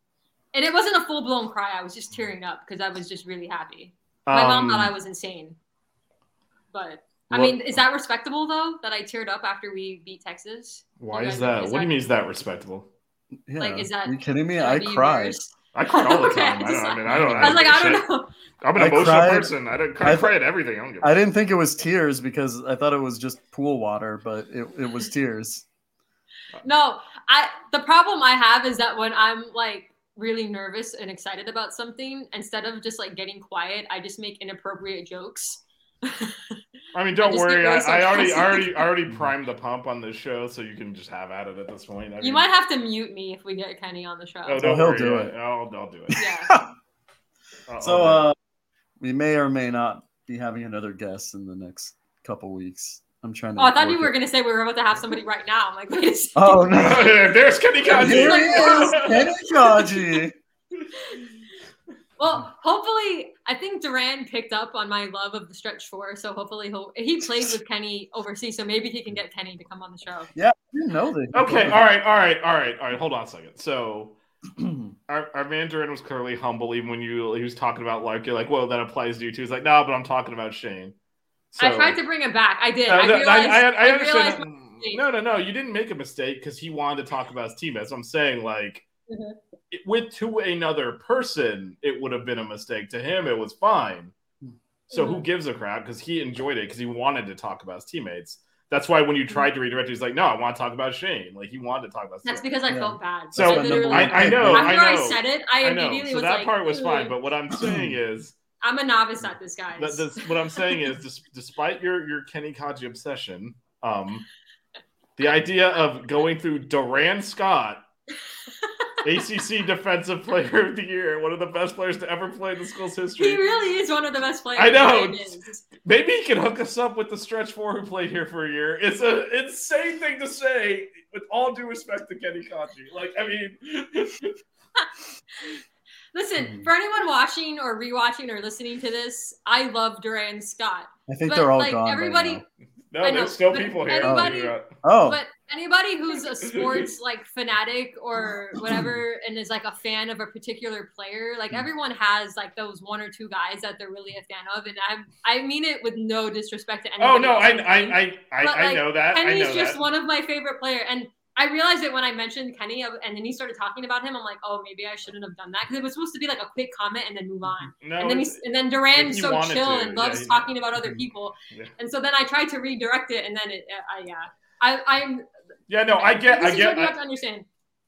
And it wasn't a full blown cry. I was just tearing up because I was just really happy. My mom Um, thought I was insane. But I what- mean, is that respectable though? That I teared up after we beat Texas? Why you is guys- that? is What do that- you mean is that respectable? yeah. like, is that- Are you kidding me? Should I be cried. embarrassed? I cry all the Okay, time. I, don't, I mean, I don't. I was like, give a I shit. don't know. I'm an I emotional cried- person. I don't. I, I- cry at everything. I don't give. a I didn't think it was tears because I thought it was just pool water, but it, it was tears. No, I the problem I have is that when I'm like really nervous and excited about something, instead of just like getting quiet, I just make inappropriate jokes. I mean, I don't just get worry. really I, I already, I sarcastic. already, I already primed the pump on this show, so you can just have at it at this point. I You mean- might have to mute me if we get Kenny on the show. Oh, So don't he'll worry. do it. I'll, I'll do it. Yeah. I'll- So I'll do uh, we may or may not be having another guest in the next couple weeks. I'm trying to. Oh, I thought you work were it. gonna say we were about to have somebody right now. I'm like, wait a second. Oh no! it. There's Kenny Here he is, Kaji. Kenny Kaji. Well, hopefully, I think Duran picked up on my love of the stretch four, so hopefully he'll he played with Kenny overseas, so maybe he can get Kenny to come on the show. I didn't know that. Okay. All right. All right. All right. All right. Hold on a second. So. our, our Mandarin was clearly humble, even when you he was talking about like you're like, whoa, that applies to you too. He's like, no, but I'm talking about Shane. So, I tried to bring him back. I did. No, I no, realized. I, I, I I realized understand. that- No, no, no. You didn't make a mistake because he wanted to talk about his team. That's what I'm saying. Like, Mhm. it, with to another person, it would have been a mistake. To him, it was fine. So Mm-hmm. who gives a crap? Because he enjoyed it because he wanted to talk about his teammates. That's why when you Mm-hmm. tried to redirect, he's like, no, I want to talk about Shane. Like he wanted to talk about. his That's teammates. because I Yeah. felt bad. So, I literally- I, I know. after I, I know. said it, I, I know. immediately So was that like, part was fine, "Ugh, but what I'm saying is, I'm a novice at this, guys. that this, what I'm saying is, dis- despite your your Kenny Kaji obsession, um, the idea of going through Duran Scott ACC Defensive Player of the Year, one of the best players to ever play in the school's He history. really is one of the best players. I know. He is. Maybe he can hook us up with the stretch four who played here for a year. It's an insane thing to say, with all due respect to Kenny Kachi. Like, I mean, Listen, Mhm. for anyone watching or rewatching or listening to this, I love Duran Scott. I think they're all gone. by everybody, now. no, I know, there's still but people here. anybody- You're right. Oh, but anybody who's a sports like fanatic or whatever and is like a fan of a particular player like Mm. everyone has like those one or two guys that they're really a fan of and i'm i mean it with no disrespect to anybody Oh no, I else. I I I, But, I like, know that. I kenny's know just that. one of my favorite player and I realized it when I mentioned Kenny, and then he started talking about him. I'm like, oh, maybe I shouldn't have done that because it was supposed to be like a quick comment and then move on. no, and then it's- he's, and then if Duran's he so wanted chill to, and yeah, loves he- talking about other people. Yeah. And so then I tried to redirect it, and then it, uh, I, yeah, I, I'm yeah, no, I get, this I is get. what you I- have to understand.